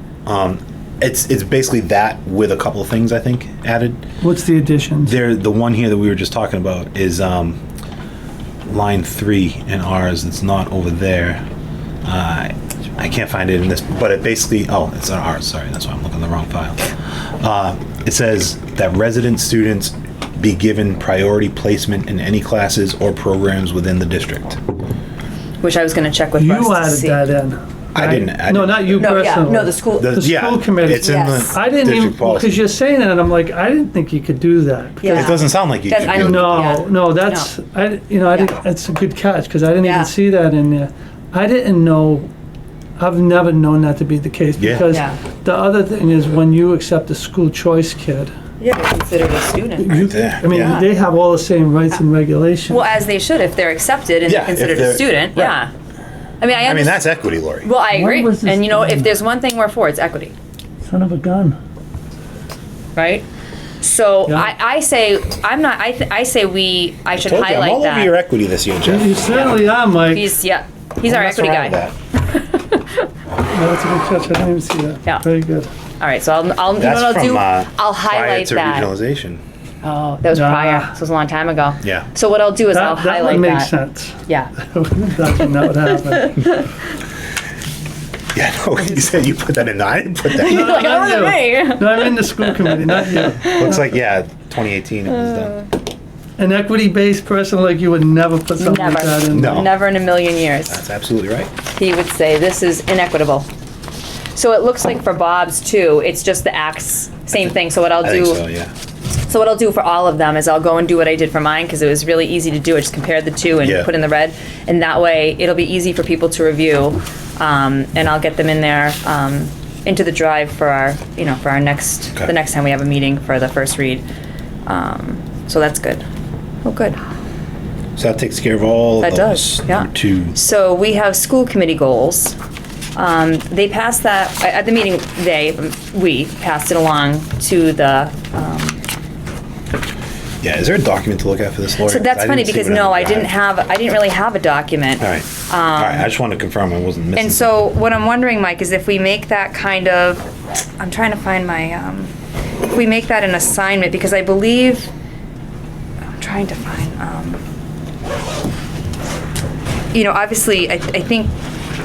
Um, it's it's basically that with a couple of things I think added. What's the addition? There, the one here that we were just talking about is um, line three in ours. It's not over there. Uh, I can't find it in this, but it basically. Oh, it's on ours. Sorry, that's why I'm looking in the wrong file. Uh, it says that resident students be given priority placement in any classes or programs within the district. Which I was gonna check with Russ You to added see. that in. I right? didn't- I No, didn't- not you No, personally. yeah, no, the school, The, school committee. It's in Yes. the I didn't district even, policy. because you're saying that, and I'm like, I didn't think you could do that. Yeah. It doesn't sound like you. That's- could I do don't- it. No, Yeah. no, that's, I, you know, I Yeah. didn't, that's a good catch, because I didn't Yeah. even see that in there. I didn't know, I've never known that to be the case, Yeah. because Yeah. the other thing is, when you accept a school choice kid, yeah, they're considered a student. you, there, I mean, yeah. they have all the same rights and regulations. Well, as they should, if they're accepted and Yeah, they're if considered a they're- student, right. yeah. I mean, I I mean, understand, that's equity, Lori. well, I agree, was this and you know, if done? there's one thing we're for, it's equity. Son of a gun. right? So Yeah. I, I say I'm not. I, th- I say we. I should Told you, I'm highlight all that. over your equity this year, Jeff. You certainly are, Mike. he's yeah. He's our Mess equity around guy. with that. Yeah, That's a good catch, I didn't even see that. Yeah. Very good. All right. So I'll. I'll you know That's what I'll from, do? uh, I'll prior highlight to that. regionalization. Oh, that was Nah. prior. So it was a long time ago. Yeah. So what I'll do is I'll That, that highlight would make that. sense. Yeah. That's when that would happen. Yeah, no, you said you put that in. I didn't put that. in. like, not "Oh, you. me." No, I'm in the school committee, not you. Looks like yeah, 2018 it was done. Uh, An equity-based person like you would never put something like Never. that in. No. Never in a million years. That's absolutely right. he would say this is inequitable. So it looks like for Bob's too, it's just the acts, same thing. So what I'll I do, think so. Yeah, So what I'll do for all of them is I'll go and do what I did for mine because it was really easy to do. I just compared the two and Yeah. put in the red, and that way it'll be easy for people to review, um, and I'll get them in there um, into the drive for our you know for our next Okay. the next time we have a meeting for the first read. Um, so that's good. Oh, good. so that takes care of all. That those does, yeah. Two. So we have school committee goals. Um, They passed that, at the meeting, they, we passed it along to the um, Yeah, is there a document to look at for this, Lori? So that's I funny didn't see because what no, I- I didn't have, I didn't really have a document. All right. all right. I just wanted to confirm I wasn't missing. And so what I'm wondering, Mike, is if we make that kind of, I'm trying to find my, um, if we make that an assignment, because I believe, I'm trying to find, um, you know, obviously, I, I think,